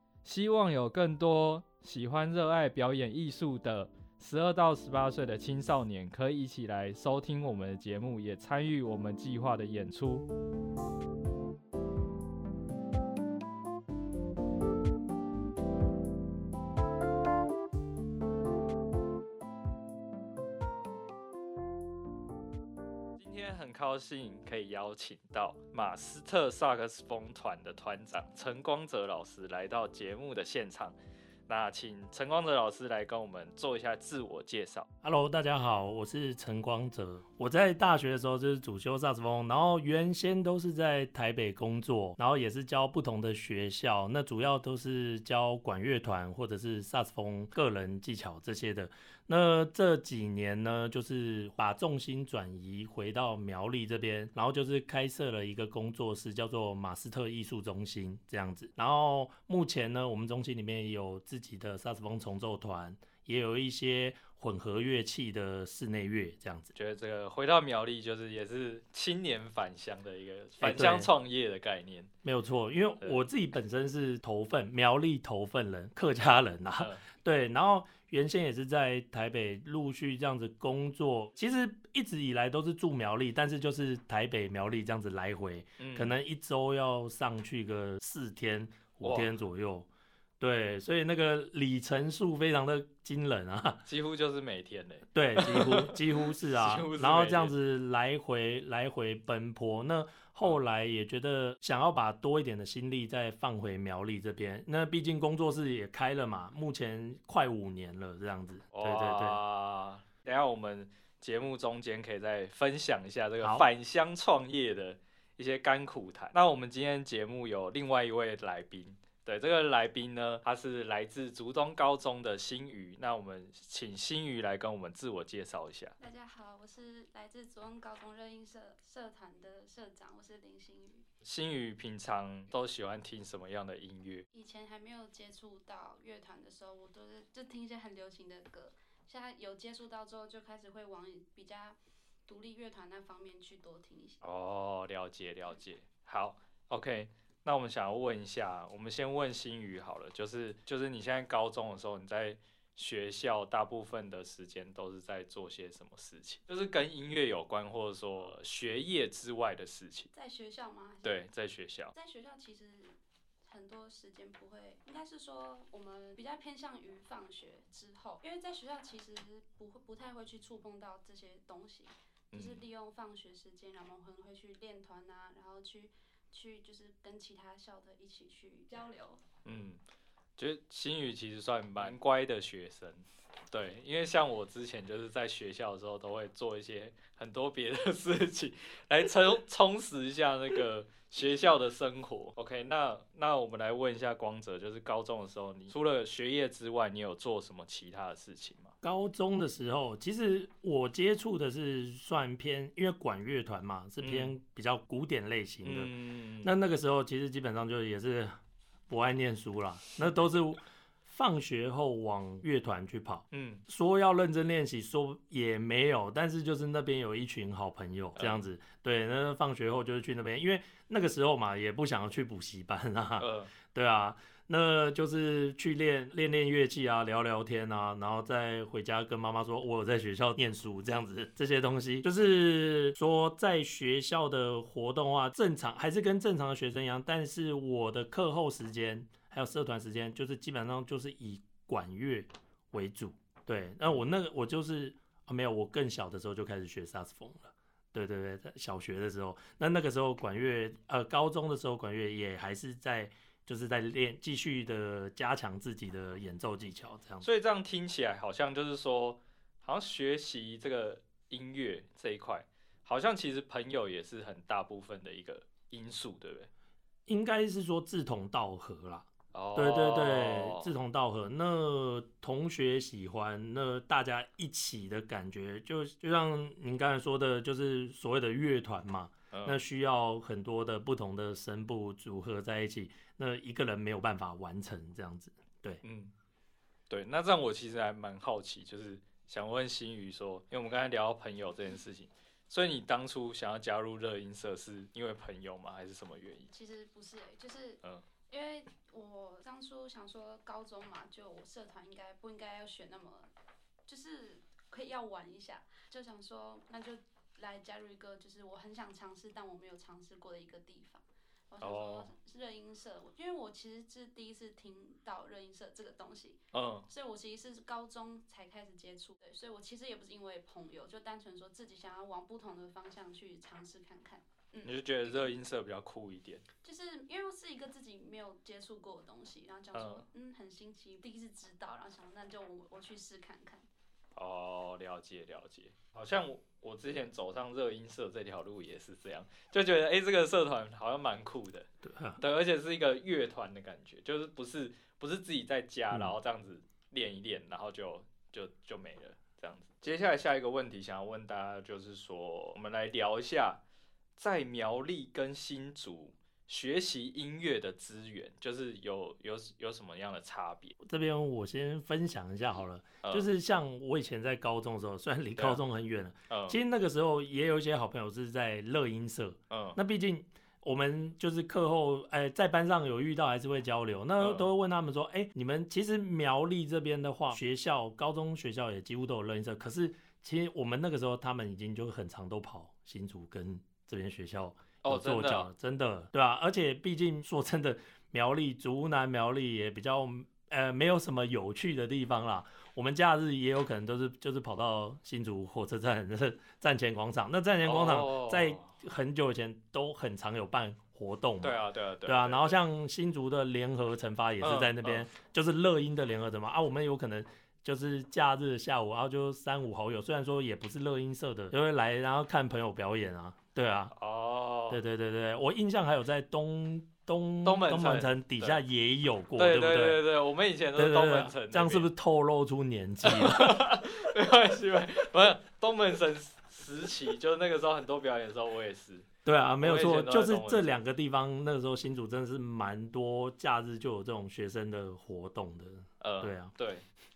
希望有更多喜欢热爱表演艺术的十二到十八岁的青少年可以一起来收听我们的节目，也参与我们计划的演出。高兴可以邀请到马斯特萨克斯风团的团长陈光泽老师来到节目的现场。那请陈光泽老师来跟我们做一下自我介绍。Hello，大家好，我是陈光泽。我在大学的时候就是主修萨克斯风，然后原先都是在台北工作，然后也是教不同的学校，那主要都是教管乐团或者是萨克斯风个人技巧这些的。那这几年呢，就是把重心转移回到苗栗这边，然后就是开设了一个工作室，叫做马斯特艺术中心这样子。然后目前呢，我们中心里面有自己的萨克斯风重奏团，也有一些混合乐器的室内乐这样子。觉得这个回到苗栗，就是也是青年返乡的一个哎返乡创业的概念。没有错，因为我自己本身是头份苗栗头份人，客家人啊，嗯对，然后原先也是在台北陆续这样子工作，其实一直以来都是住苗栗，但是就是台北苗栗这样子来回，嗯可能一周要上去个四天五天左右，对，所以那个里程数非常的惊人啊，几乎就是每天嘞。对，几乎几乎是啊乎，是然后这样子来回来回奔波，那后来也觉得想要把多一点的心力再放回苗栗这边，那毕竟工作室也开了嘛，目前快五年了这样子，对对对。哇，等下我们节目中间可以再分享一下这个返乡创业的一些甘苦谈。那我们今天节目有另外一位来宾，对这个来宾呢，他是来自竹东高中的新宇。那我们请新宇来跟我们自我介绍一下。大家好，我是来自竹东高中热音社社团的社长，我是林心宇。新宇平常都喜欢听什么样的音乐？以前还没有接触到乐团的时候，我都是就听一些很流行的歌。现在有接触到之后，就开始会往比较独立乐团那方面去多听一些。哦，了解了解。好，OK。那我们想要问一下，我们先问新宇好了，就是就是你现在高中的时候，你在学校大部分的时间都是在做些什么事情？就是跟音乐有关，或者说学业之外的事情。在学校吗？对，在学校。在学校其实很多时间不会，应该是说我们比较偏向于放学之后，因为在学校其实不会不太会去触碰到这些东西，就是嗯利用放学时间，然后我们可能会去练团啊，然后去去就是跟其他校的一起去交流。嗯，觉得新宇其实算蛮乖的学生。对，因为像我之前就是在学校的时候，都会做一些很多别的事情，来充充实一下那个学校的生活。OK，那那我们来问一下光泽，就是高中的时候，你除了学业之外，你有做什么其他的事情吗？高中的时候，其实我接触的是算偏，因为管乐团嘛，是偏比较古典类型的。嗯，那那个时候其实基本上就也是不爱念书啦，那都是放学后往乐团去跑。嗯。说要认真练习，说也没有，但是就是那边有一群好朋友这样子，对，那放学后就是去那边，因为那个时候嘛也不想要去补习班啊，呃对啊，那就是去练练练乐器啊，聊聊天啊，然后再回家跟妈妈说，我在学校念书这样子，这些东西就是说在学校的活动啊，正常还是跟正常的学生一样，但是我的课后时间还有社团时间，就是基本上就是以管乐为主。对，那我那个我就是啊没有，我更小的时候就开始学萨克斯风了。对对对，小学的时候，那那个时候管乐，呃，高中的时候管乐也还是在就是在练，继续的加强自己的演奏技巧，这样。所以这样听起来好像就是说，好像学习这个音乐这一块，好像其实朋友也是很大部分的一个因素，对不对？应该是说志同道合啦。哦对对对，志同道合。那同学喜欢，那大家一起的感觉，就就像您刚才说的，就是所谓的乐团嘛。嗯那需要很多的不同的声部组合在一起，那一个人没有办法完成这样子。对，嗯，对，那这样我其实还蛮好奇，就是想问新宇说，因为我们刚才聊到朋友这件事情，所以你当初想要加入热音社是因为朋友吗？还是什么原因？其实不是、欸，就是嗯因为我当初想说高中嘛，就我社团应该不应该要选那么，就是可以要玩一下，就想说那就来加入一个就是我很想尝试但我没有尝试过的一个地方。我想说是热音社，因为我其实是第一次听到热音社这个东西，嗯，所以我其实是高中才开始接触，对，所以我其实也不是因为朋友，就单纯说自己想要往不同的方向去尝试看看。嗯你就觉得热音社比较酷一点？就是因为是一个自己没有接触过的东西，然后讲说嗯很新奇，第一次知道，然后想那就我我去试看看。哦，了解了解。好像我我之前走上热音社这条路也是这样，就觉得诶这个社团好像蛮酷的，对啊，对，而且是一个乐团的感觉，就是不是不是自己在家，嗯然后这样子练一练，然后就就就没了这样子。接下来下一个问题想要问大家，就是说我们来聊一下在苗栗跟新竹学习音乐的资源，就是有有有什么样的差别？这边我先分享一下好了，呃 就是像我以前在高中的时候，虽然离高中很远了，嗯其实那个时候也有一些好朋友是在乐音社，嗯那毕竟我们就是课后，哎、在班上有遇到还是会交流，那嗯都会问他们说，哎、你们其实苗栗这边的话，学校高中学校也几乎都有乐音社，可是其实我们那个时候他们已经就很常都跑新竹跟这边学校有哦，真的。哦做教了，真的对啊，而且毕竟说真的，苗栗竹南苗栗也比较呃没有什么有趣的地方啦。我们假日也有可能都是就是跑到新竹火车站 的站前广场，那站前广场哦。在很久以前都很常有办活动嘛。对啊对啊对对啊，然后像新竹的联合惩罚也是在那边，嗯就是乐音的联合惩罚。啊，我们有可能就是假日下午，然后就三五好友，虽然说也不是乐音社的，就会来然后看朋友表演啊，对啊，哦，对对对对，我印象还有在东东东门城东门城底下也有过，对不对？对对对，我们以前都是对对对东门城，这样是不是透露出年纪了？没关系没？不是东门城时期，就是那个时候很多表演的时候，我也是。对啊，没有错，就是这两个地方，那个时候新竹真的是蛮多假日就有这种学生的活动的。呃，对啊，对，